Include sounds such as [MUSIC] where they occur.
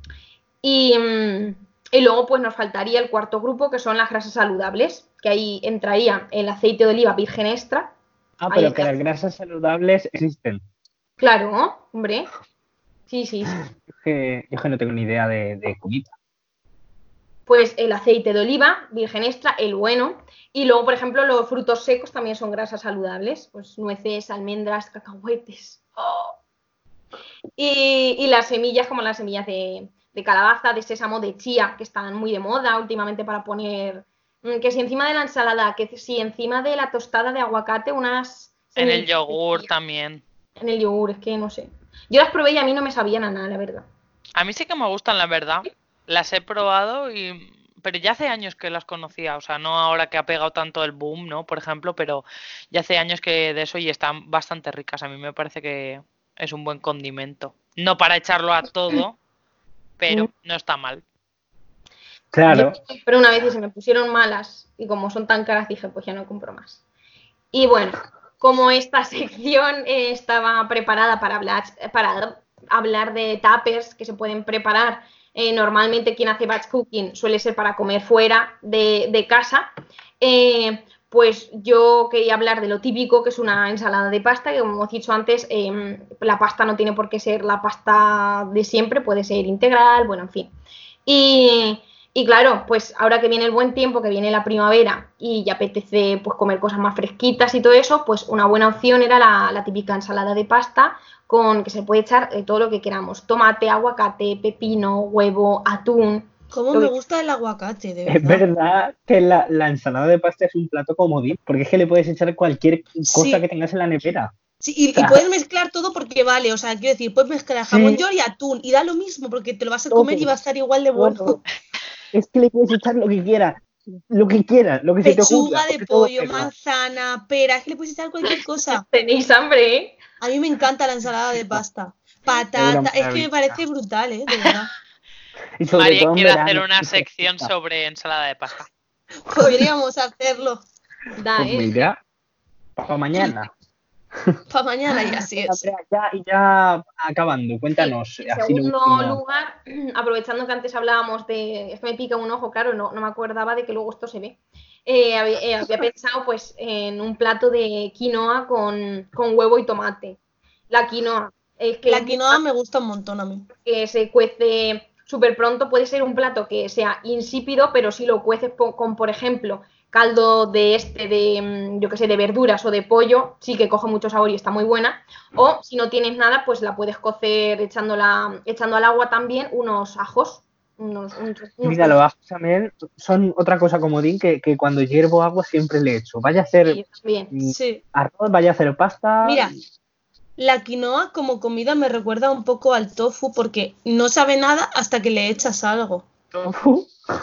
Y, mm, y luego pues nos faltaría el cuarto grupo, que son las grasas saludables, que ahí entraría el aceite de oliva virgen extra. Ah, pero que las grasas saludables existen. Claro, ¿no? hombre. Sí, sí, sí. [LAUGHS] Es que, yo que no tengo ni idea de, de comida. Pues el aceite de oliva virgen extra, el bueno. Y luego, por ejemplo, los frutos secos también son grasas saludables. Pues nueces, almendras, cacahuetes. Y, y las semillas, como las semillas de, de calabaza, de sésamo, de chía, que están muy de moda últimamente para poner. mm, Que si encima de la ensalada, que si encima de la tostada de aguacate, unas. En el yogur también. En el yogur, es que no sé. Yo las probé y a mí no me sabían a nada, la verdad. A mí sí que me gustan, la verdad. Las he probado y... Pero ya hace años que las conocía, o sea, no ahora que ha pegado tanto el boom, ¿no? Por ejemplo, pero ya hace años que de eso y están bastante ricas. A mí me parece que es un buen condimento. No para echarlo a todo, [CLEARS THROAT] pero no está mal. Claro. Pero una vez y se me pusieron malas y como son tan caras dije, pues ya no compro más. Y bueno, como esta [LAUGHS] sección eh, estaba preparada para hablar, para hablar de tuppers que se pueden preparar, eh, normalmente quien hace batch cooking suele ser para comer fuera de, casa, eh, pues yo quería hablar de lo típico que es una ensalada de pasta, que como hemos dicho antes, eh, la pasta no tiene por qué ser la pasta de siempre, puede ser integral, bueno, en fin. Y, claro, pues ahora que viene el buen tiempo, que viene la primavera y ya apetece pues comer cosas más fresquitas y todo eso, pues una buena opción era la típica ensalada de pasta con que se puede echar eh, todo lo que queramos, tomate, aguacate, pepino, huevo, atún. ¿Cómo me gusta el aguacate, de Es verdad? verdad que la, la ensalada de pasta es un plato comodín, porque es que le puedes echar cualquier cosa Sí. que tengas en la nevera. Sí, y, puedes mezclar todo porque vale, o sea, quiero decir, puedes mezclar jamón Sí. york y atún y da lo mismo porque te lo vas a Todo. comer y va a estar igual de bueno. Todo. Es que le puedes echar lo que quieras, lo que quieras, lo que se te ocurra. Pechuga de pollo, manzana, pera, es que le puedes echar cualquier cosa. [LAUGHS] Tenéis hambre, ¿eh? A mí me encanta la ensalada de pasta. Patata, es que me parece brutal, ¿eh? De verdad. [LAUGHS] Y sobre María todo quiere verano, hacer una sección sobre ensalada de pasta. [LAUGHS] Podríamos hacerlo Da, Pues ¿eh? mira, para mañana. [LAUGHS] para mañana y así es. Ya, ya acabando, cuéntanos. En segundo último. lugar, [CLEARS THROAT] aprovechando que antes hablábamos de. Es que me pica un ojo, claro, no, no me acordaba de que luego esto se ve. Eh, había, eh, había [LAUGHS] pensado pues en un plato de quinoa con, con huevo y tomate. La quinoa. Es que La quinoa me gusta un montón a mí. que se cuece súper pronto. Puede ser un plato que sea insípido, pero si lo cueces con, por ejemplo, caldo de este, de, mm, yo que sé, de verduras o de pollo, sí que coge mucho sabor y está muy buena. O si no tienes nada, pues la puedes cocer echándola, echando al agua también unos ajos. Unos, un- unos- Mira, los ajos también son otra cosa comodín que, que cuando hiervo agua siempre le echo. Vaya a hacer mm, Sí. arroz, vaya a hacer pasta. Mira, la quinoa como comida me recuerda un poco al tofu porque no sabe nada hasta que le echas algo. Tofu.